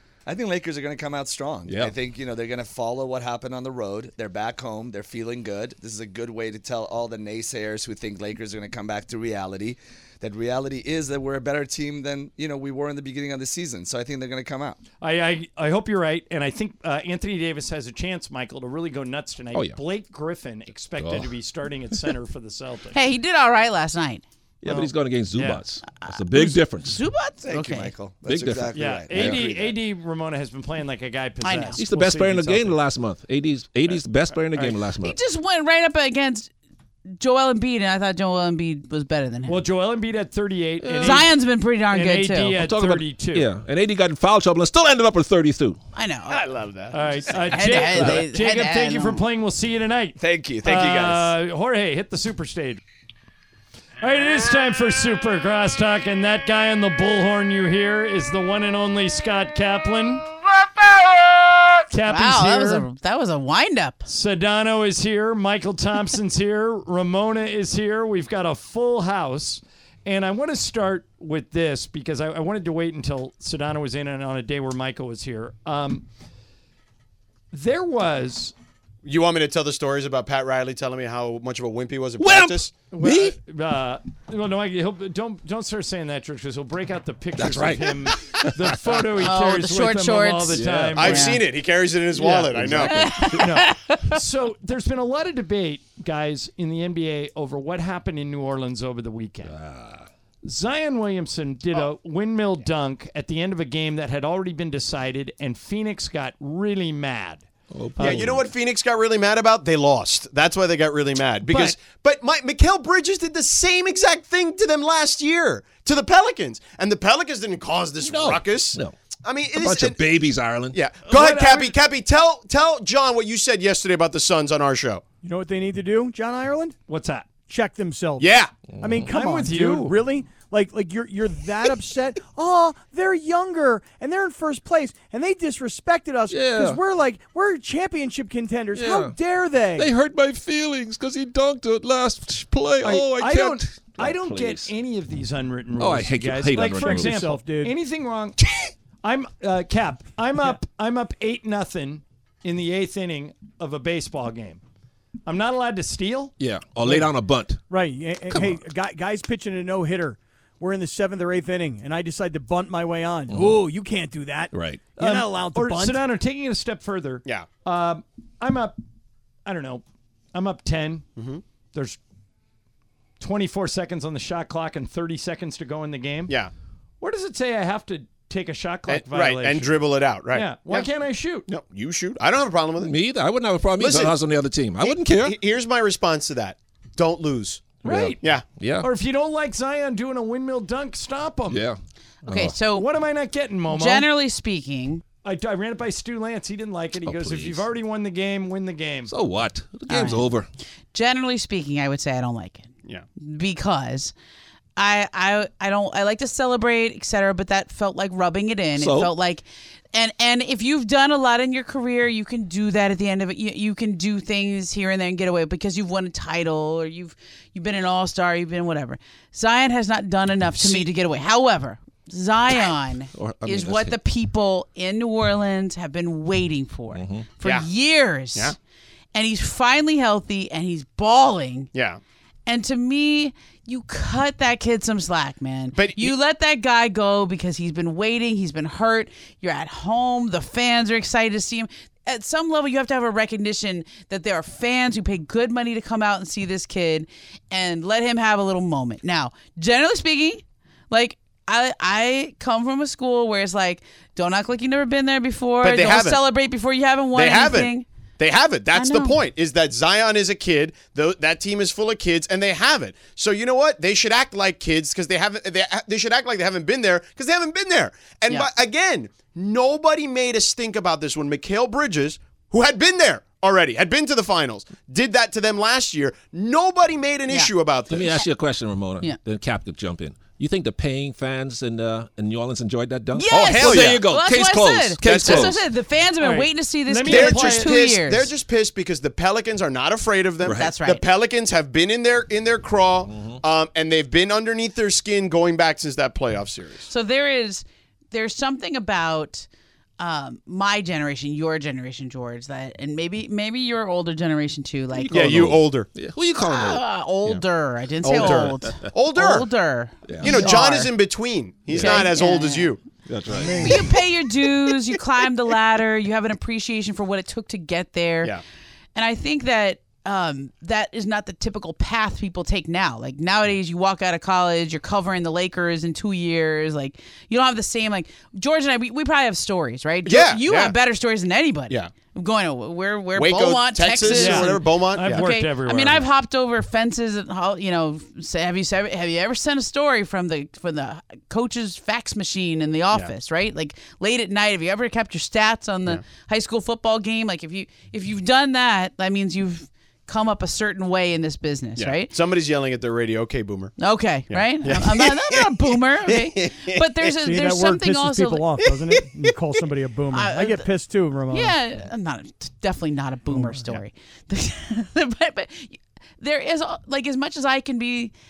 I think Lakers are going to come out strong. Yeah. I think you know they're going to follow what happened on the road. They're back home. They're feeling good. This is a good way to tell all the naysayers who think Lakers are going to come back to reality that reality is that we're a better team than you know we were in the beginning of the season. So I think they're going to come out. I, I I hope you're right, and I think uh, Anthony Davis has a chance, Michael, to really go nuts tonight. Oh, yeah. Blake Griffin expected Oh. to be starting at center for the Celtics. Hey, he did all right last night. Yeah, but he's going against Yeah. Zubats. That's a big difference. Zubats? Thank you, Michael. Big difference. yeah, AD AD Ramona has been playing like a guy possessed. He's the We'll best see player in the if he's game the healthy. last month. AD's AD's the best player in the game the last He month. just went right up against Joel Embiid, and I thought Joel Embiid was better than him. Well, Joel Embiid had 38. and Zion's been pretty darn and good AD too. had I'm talking about- 32. yeah, and AD got in foul trouble and still ended up with 32. I know. I love that. All right, uh, Had to- Jacob, had to- Jacob, had to- thank you for playing. We'll see you tonight. Thank you. Thank you, guys. Uh, Jorge, hit the super stage. All right, it is time for Super Crosstalk, and that guy on the bullhorn you hear is the one and only Scott Kaplan. Kaplan's Wow, here. that was a that was a wind up. Sedano is here. Michael Thompson's here. Ramona is here. We've got a full house. And I want to start with this because I, I wanted to wait until Sedano was in and on a day where Michael was here. Um, there was. You want me to tell the stories about Pat Riley telling me how much of a wimp he was in practice? Me? Uh, well, no, I, he'll, don't don't start saying that, Trish, because he'll break out the pictures That's right. of him. The photo he Oh, carries the short with him of all the shorts. Yeah. time. I've seen it. He carries it in his wallet. I know. no. So there's been a lot of debate, guys, in the NBA over what happened in New Orleans over the weekend. Ah. Zion Williamson did Oh. a windmill dunk at the end of a game that had already been decided, and Phoenix got really mad. Yeah, you know what Phoenix got really mad about? They lost. That's why they got really mad. Because but, my Mikael Bridges did the same exact thing to them last year to the Pelicans, and the Pelicans didn't cause this ruckus. No. I mean, A bunch of babies, Ireland. Yeah. Go ahead, uh, Cappy. Cappy, tell tell John what you said yesterday about the Suns on our show. You know what they need to do, John Ireland? What's that? Check themselves. Yeah. I mean, come I'm on, with dude. you. Really? Like, like you're you're that upset? oh, they're younger and they're in first place and they disrespected us because Yeah. we're like we're championship contenders. How Yeah. dare they? They hurt my feelings because he dunked it last play. oh, I, can't. don't. I don't please. get any of these unwritten rules. Oh, I hate- you guys. hate like unwritten for rules. example, Yourself, anything wrong? I'm uh, Cap. I'm up. I'm up eight nothing in the eighth inning of a baseball game. I'm not allowed to steal. Yeah, or Oh, lay down a bunt. Right. A- a- hey, guy, guys pitching a no hitter. We're in the seventh or eighth inning, and I decide to bunt my way on. Ooh, you can't do that. Right. You're Um, not allowed to or bunt. Sedano, taking it a step further. Yeah. Um, I'm up. I don't know. I'm up 10 Mm-hmm. There's 24 seconds on the shot clock and 30 seconds to go in the game. Yeah. Where does it say I have to take a shot clock And- violation? right, and dribble it out, right. Yeah. Why Yeah. can't I shoot? No, you shoot. I don't have a problem with it. Me either. I wouldn't have a problem either. Listen, I was on the other team. I he- wouldn't care. he- Here's my response to that. Don't lose. Right. Yeah. Yeah. Or if you don't like Zion doing a windmill dunk, stop him. Yeah. Uh-huh. Okay, so what am I not getting, Momo? Generally speaking, I, I ran it by Stu Lance. He didn't like Oh, it. He goes, "If you've already won the game, win the game." So what? The game's All right. over. generally speaking, I would say I don't like it. Yeah. because I I I don't I like to celebrate, etc. But that felt like rubbing it in. So? It felt like, and and if you've done a lot in your career, you can do that at the end of it. You, you can do things here and there and get away because you've won a title or you've you've been an all star, you've been whatever. Zion has not done enough to me to get away. However. Zion Or, I mean, is that's what it. the people in New Orleans have been waiting for Mm-hmm. for Yeah. years. Yeah. And he's finally healthy and he's balling. Yeah. And to me, you cut that kid some slack, man. But you let that guy go because he's been waiting, he's been hurt. You're at home, the fans are excited to see him. At some level, you have to have a recognition that there are fans who pay good money to come out and see this kid and let him have a little moment. Now, generally speaking, like I I come from a school where it's like, don't act like you've never been there before. But they don't haven't. celebrate before you haven't won They anything. haven't. They haven't. That's I the know. point. Is that Zion is a kid. Though that team is full of kids, and they haven't. So you know what? They should act like kids because they haven't. They, they should act like they haven't been there because they haven't been there. And Yeah. by- again, nobody made us think about this when Mikhail Bridges, who had been there already, had been to the finals, did that to them last year. Nobody made an issue about this. Let me ask you a question, Ramona. Yeah. Then Cap could jump in. You think the paying fans in uh, in New Orleans enjoyed that dunk? Yes! Oh hell Well, yeah! yeah. There you go. Well, that's Case what I closed. said. Case That's closed. what I said. The fans have been All right. waiting to see this Let me kid apply for it. two pissed. years. They're just pissed because the Pelicans are not afraid of them. Right. That's right. Mm-hmm. The Pelicans have been in their in their crawl, um, and they've been underneath their skin going back since that playoff series. So there is there's something about um, my generation, your generation, George, that, and maybe maybe your older generation too. Like, Yeah, you older. Who you calling old? Ah, older. I didn't say Older. old. Older. Older. You know, John ER. is in between. He's Yeah. not as Yeah, old as you. That's But you pay your dues, you climb the ladder, you have an appreciation for what it took to get there. Yeah. And I think that um, that is not the typical path people take now. Like nowadays, you walk out of college, you're covering the Lakers in two years. Like you don't have the same. Like George and I, we, we probably have stories, right? George, Yeah, you yeah. have better stories than anybody. Yeah. I'm going to where where Waco, Beaumont, Texas, Texas, or and- whatever, Beaumont, I've yeah. worked I mean, everywhere. I've hopped over fences and ho- you know, say, have you se- have you ever sent a story from the from the coach's fax machine in the office, right? Like late at night, have you ever kept your stats on the high school football game? Like if you if you've done that, that means you've come up a certain way in this business, Yeah. right? Somebody's yelling at their radio. Okay, boomer. Okay, right? I'm, I'm not, I'm not a boomer, okay? But there's a, See, there's that word something pisses also people like- off, doesn't it? You call somebody a boomer. I, get pissed too, Ramon. Yeah, I'm not definitely not a boomer story. but, but there is like as much as I can be